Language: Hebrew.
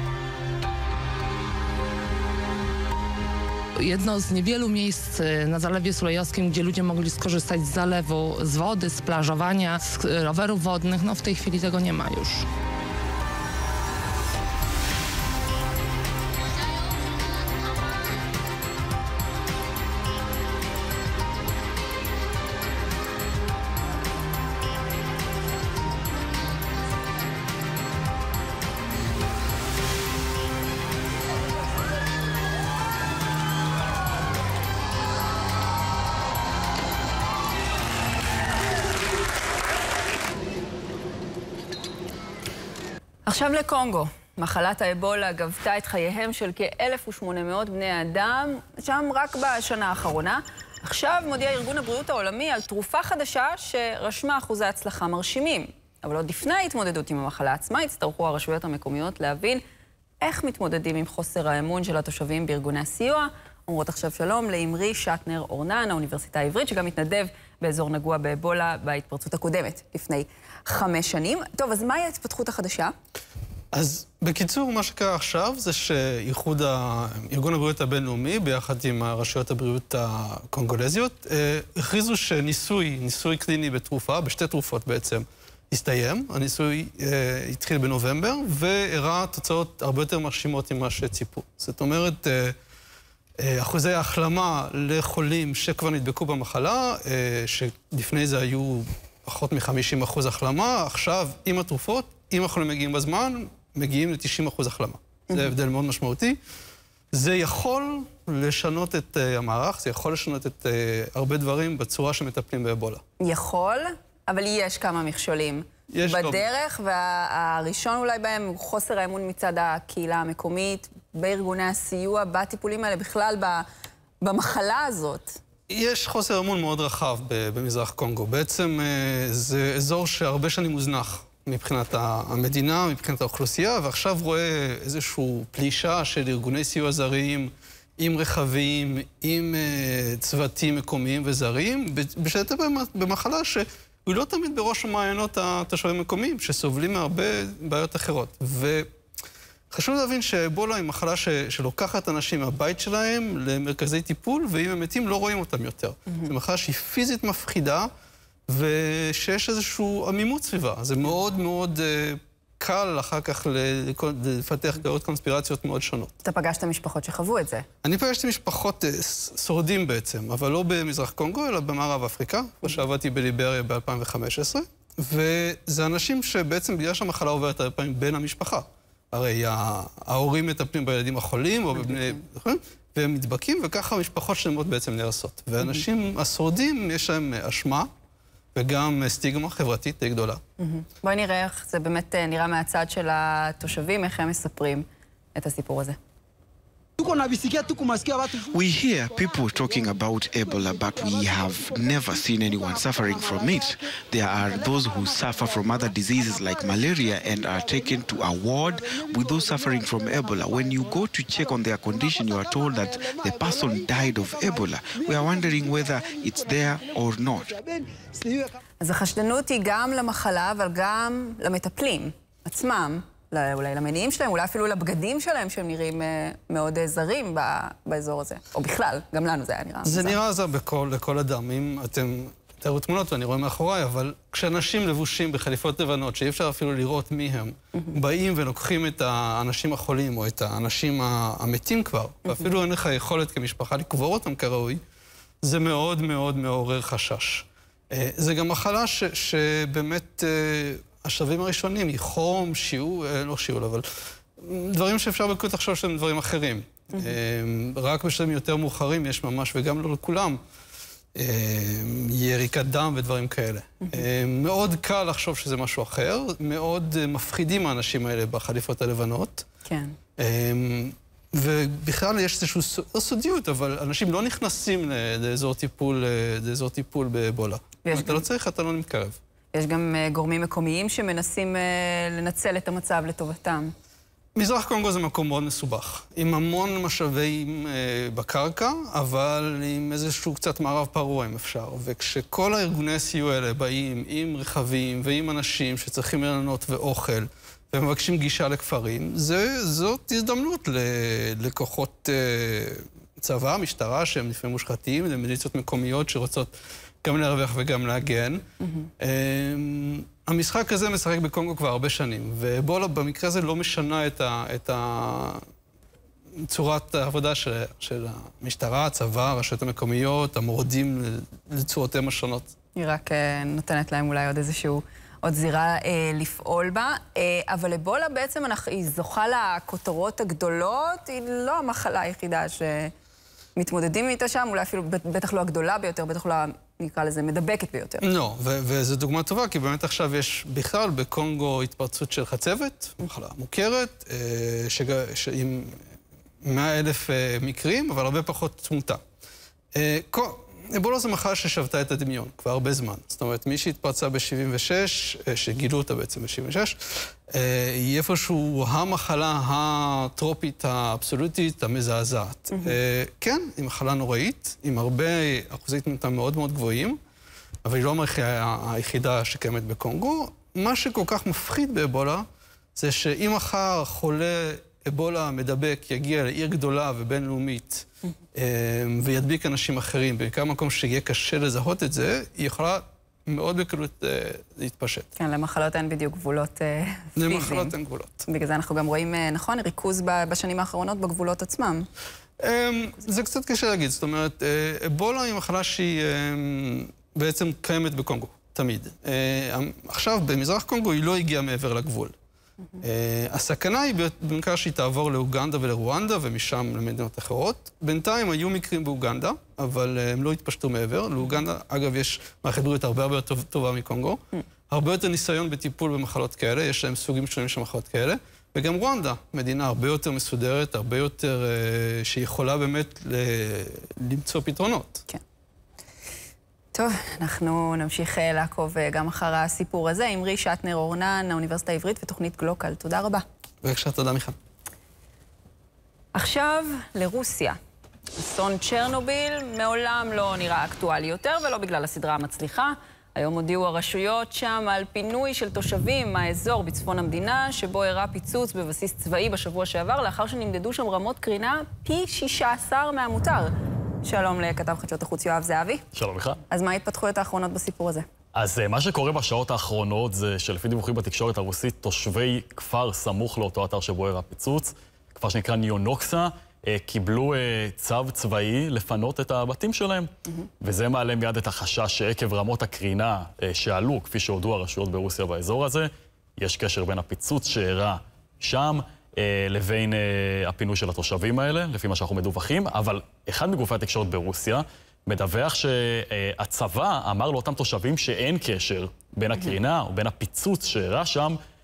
jedno z niewielu miejsc na Zalewie Sulejowskim, gdzie ludzie mogli skorzystać z zalewu, z wody, z plażowania, z rowerów wodnych. No w tej chwili tego nie ma już. עכשיו לקונגו. מחלת האבולה גבתה את חייהם של כ-1,800 בני אדם, שם רק בשנה האחרונה. עכשיו מודיע ארגון הבריאות העולמי על תרופה חדשה שרשמה אחוזי הצלחה מרשימים. אבל עוד לפני ההתמודדות עם המחלה עצמה, יצטרכו הרשויות המקומיות להבין איך מתמודדים עם חוסר האמון של התושבים בארגוני הסיוע. אומרות עכשיו שלום לאמרי שטנר אורנן, האוניברסיטה העברית, שגם מתנדב באזור נגוע באבולה בהתפרצות הקודמת, לפני חמש שנים. טוב, אז מהי ההתפתחות החדשה? אז בקיצור, מה שקרה עכשיו זה שאיחוד ה... ארגון הבריאות הבינלאומי, ביחד עם הרשויות הבריאות הקונגולזיות, אה, הכריזו שניסוי, ניסוי קליני בתרופה, בשתי תרופות בעצם, הסתיים. הניסוי אה, התחיל בנובמבר, והראה תוצאות הרבה יותר מרשימות ממה שציפו. זאת אומרת, אה, אחוזי ההחלמה לחולים שכבר נדבקו במחלה, אה, שלפני זה היו פחות מ-50 אחוז החלמה, עכשיו, עם התרופות, אם החולים מגיעים בזמן, מגיעים ל-90 אחוז החלמה. זה הבדל מאוד משמעותי. זה יכול לשנות את uh, המערך, זה יכול לשנות את uh, הרבה דברים בצורה שמטפלים באבולה. יכול, אבל יש כמה מכשולים. יש בדרך, לא... והראשון אולי בהם הוא חוסר האמון מצד הקהילה המקומית, בארגוני הסיוע, בטיפולים האלה, בכלל במחלה הזאת. יש חוסר אמון מאוד רחב במזרח קונגו. בעצם uh, זה אזור שהרבה שנים מוזנח. מבחינת המדינה, מבחינת האוכלוסייה, ועכשיו רואה איזושהי פלישה של ארגוני סיוע זרים עם רכבים, עם uh, צוותים מקומיים וזרים, בשטח במחלה שהיא לא תמיד בראש המעיינות התושבים המקומיים, שסובלים מהרבה בעיות אחרות. וחשוב להבין שאבולה היא מחלה ש... שלוקחת אנשים מהבית שלהם למרכזי טיפול, ואם הם מתים לא רואים אותם יותר. Mm-hmm. זו מחלה שהיא פיזית מפחידה. ושיש איזושהי עמימות סביבה. זה מאוד מאוד uh, קל אחר כך לפתח גאות קונספירציות מאוד שונות. אתה פגשת משפחות שחוו את זה. אני פגשתי משפחות uh, שורדים בעצם, אבל לא במזרח קונגו, אלא במערב אפריקה, כמו שעבדתי בליבריה ב-2015, וזה אנשים שבעצם בגלל שהמחלה עוברת הרבה פעמים בין המשפחה. הרי ההורים מטפלים בילדים החולים או בבני... נכון? והם נדבקים, וככה משפחות שלמות בעצם נהרסות. ואנשים, השורדים, יש להם אשמה. וגם סטיגמה חברתית די גדולה. בואי נראה איך זה באמת אה, נראה מהצד של התושבים, איך הם מספרים את הסיפור הזה. We hear people talking about Ebola, but we have never seen anyone suffering from it. There are those who suffer from other diseases like malaria and are taken to a ward with those suffering from Ebola. When you go to check on their condition, you are told that the person died of Ebola. We are wondering whether it's there or not. אז החשדנות היא גם למחלה, אבל גם למטפלים עצמם. אולי למניעים שלהם, אולי אפילו לבגדים שלהם, שהם נראים אה, מאוד אה, זרים באזור הזה. או בכלל, גם לנו זה היה נראה זה נראה זר בכל, לכל אדם. אם אתם תראו תמונות, ואני רואה מאחוריי, אבל כשאנשים לבושים בחליפות לבנות, שאי אפשר אפילו לראות מי הם, באים ולוקחים את האנשים החולים, או את האנשים המתים כבר, ואפילו אין לך יכולת כמשפחה לקבור אותם כראוי, זה מאוד מאוד מעורר חשש. אה, זה גם מחלה ש, שבאמת... השלבים הראשונים היא חום, שיעול, אה, לא שיעול, אבל דברים שאפשר בקלות לחשוב שהם דברים אחרים. Mm-hmm. רק בשלבים יותר מאוחרים יש ממש, וגם לא לכולם, אה, יריקת דם ודברים כאלה. Mm-hmm. מאוד קל לחשוב שזה משהו אחר, מאוד מפחידים האנשים האלה בחליפות הלבנות. כן. ובכלל יש איזושהי לא סודיות, אבל אנשים לא נכנסים לאזור טיפול, לאזור טיפול באבולה. אתה לא צריך, אתה לא מתקרב. יש גם uh, גורמים מקומיים שמנסים uh, לנצל את המצב לטובתם. מזרח קונגו זה מקום מאוד מסובך, עם המון משאבים uh, בקרקע, אבל עם איזשהו קצת מערב פרוע, אם אפשר. וכשכל הארגוני הסיוע האלה באים עם רכבים ועם אנשים שצריכים לענות ואוכל, ומבקשים גישה לכפרים, זה, זאת הזדמנות לכוחות uh, צבא, משטרה, שהם לפעמים מושחתים, למיליציות מקומיות שרוצות גם להרוויח וגם להגן. Mm-hmm. המשחק הזה משחק בקונגו כבר הרבה שנים, ואבולה במקרה הזה לא משנה את, ה, את ה... צורת העבודה של, של המשטרה, הצבא, הרשויות המקומיות, המורדים לצורותיהם השונות. היא רק אה, נותנת להם אולי עוד איזשהו, עוד זירה אה, לפעול בה. אה, אבל אבולה בעצם, אנחנו, היא זוכה לכותרות הגדולות, היא לא המחלה היחידה שמתמודדים איתה שם, אולי אפילו בטח לא הגדולה ביותר, בטח לא נקרא לזה, מדבקת ביותר. לא, וזו דוגמה טובה, כי באמת עכשיו יש בכלל בקונגו התפרצות של חצבת, מחלה מוכרת, אה. עם 100 אלף אה, מקרים, אבל הרבה פחות תמותה. אה, אבולה זו מחלה ששבתה את הדמיון כבר הרבה זמן. זאת אומרת, מי שהתפרצה ב-76, שגילו אותה בעצם ב-76, היא איפשהו המחלה הטרופית האבסולוטית המזעזעת. Mm-hmm. כן, היא מחלה נוראית, עם הרבה אחוזי תמותה מאוד מאוד גבוהים, אבל היא לא המחלה היחידה שקיימת בקונגו. מה שכל כך מפחיד באבולה, זה שאם מחר חולה אבולה מדבק יגיע לעיר גדולה ובינלאומית וידביק אנשים אחרים, בעיקר מקום שיהיה קשה לזהות את זה, היא יכולה מאוד בקלות אה, להתפשט. כן, למחלות אין בדיוק גבולות אה, פיזיים. למחלות אין גבולות. בגלל זה אנחנו גם רואים, אה, נכון, ריכוז בשנים האחרונות בגבולות עצמם. אמ, זה קצת קשה להגיד, זאת אומרת, אבולה היא מחלה שהיא אמ, בעצם קיימת בקונגו, תמיד. עכשיו, במזרח קונגו היא לא הגיעה מעבר לגבול. אה, הסכנה היא בעיקר שהיא תעבור לאוגנדה ולרואנדה ומשם למדינות אחרות. בינתיים היו מקרים באוגנדה, אבל אה, הם לא התפשטו מעבר. לאוגנדה, אגב, יש מערכת בריאות הרבה הרבה יותר טובה מקונגו. הרבה יותר ניסיון בטיפול במחלות כאלה, יש להם סוגים שונים של מחלות כאלה. וגם רואנדה, מדינה הרבה יותר מסודרת, הרבה יותר, uh, שיכולה באמת למצוא פתרונות. כן. טוב, אנחנו נמשיך אה, לעקוב אה, גם אחר הסיפור הזה. אמרי שטנר אורנן, האוניברסיטה העברית ותוכנית גלוקל. תודה רבה. בבקשה, תודה מיכל. עכשיו לרוסיה. אסון צ'רנוביל מעולם לא נראה אקטואלי יותר, ולא בגלל הסדרה המצליחה. היום הודיעו הרשויות שם על פינוי של תושבים מהאזור בצפון המדינה, שבו אירע פיצוץ בבסיס צבאי בשבוע שעבר, לאחר שנמדדו שם רמות קרינה פי 16 מהמותר. שלום לכתב חדשות החוץ יואב זהבי. שלום לך. אז מה ההתפתחויות האחרונות בסיפור הזה? אז אה, מה שקורה בשעות האחרונות זה שלפי דיווחים בתקשורת הרוסית, תושבי כפר סמוך לאותו אתר שבו אירע פיצוץ, כפר שנקרא ניונוקסה, אה, קיבלו אה, צו צבאי לפנות את הבתים שלהם. Mm-hmm. וזה מעלה מיד את החשש שעקב רמות הקרינה שעלו, כפי שהודו הרשויות ברוסיה באזור הזה, יש קשר בין הפיצוץ שאירע שם לבין אה, הפינוי של התושבים האלה, לפי מה שאנחנו מדווחים, אבל אחד מגופי התקשורת ברוסיה מדווח שהצבא אמר לאותם תושבים שאין קשר בין הקרינה או בין הפיצוץ שאירע שם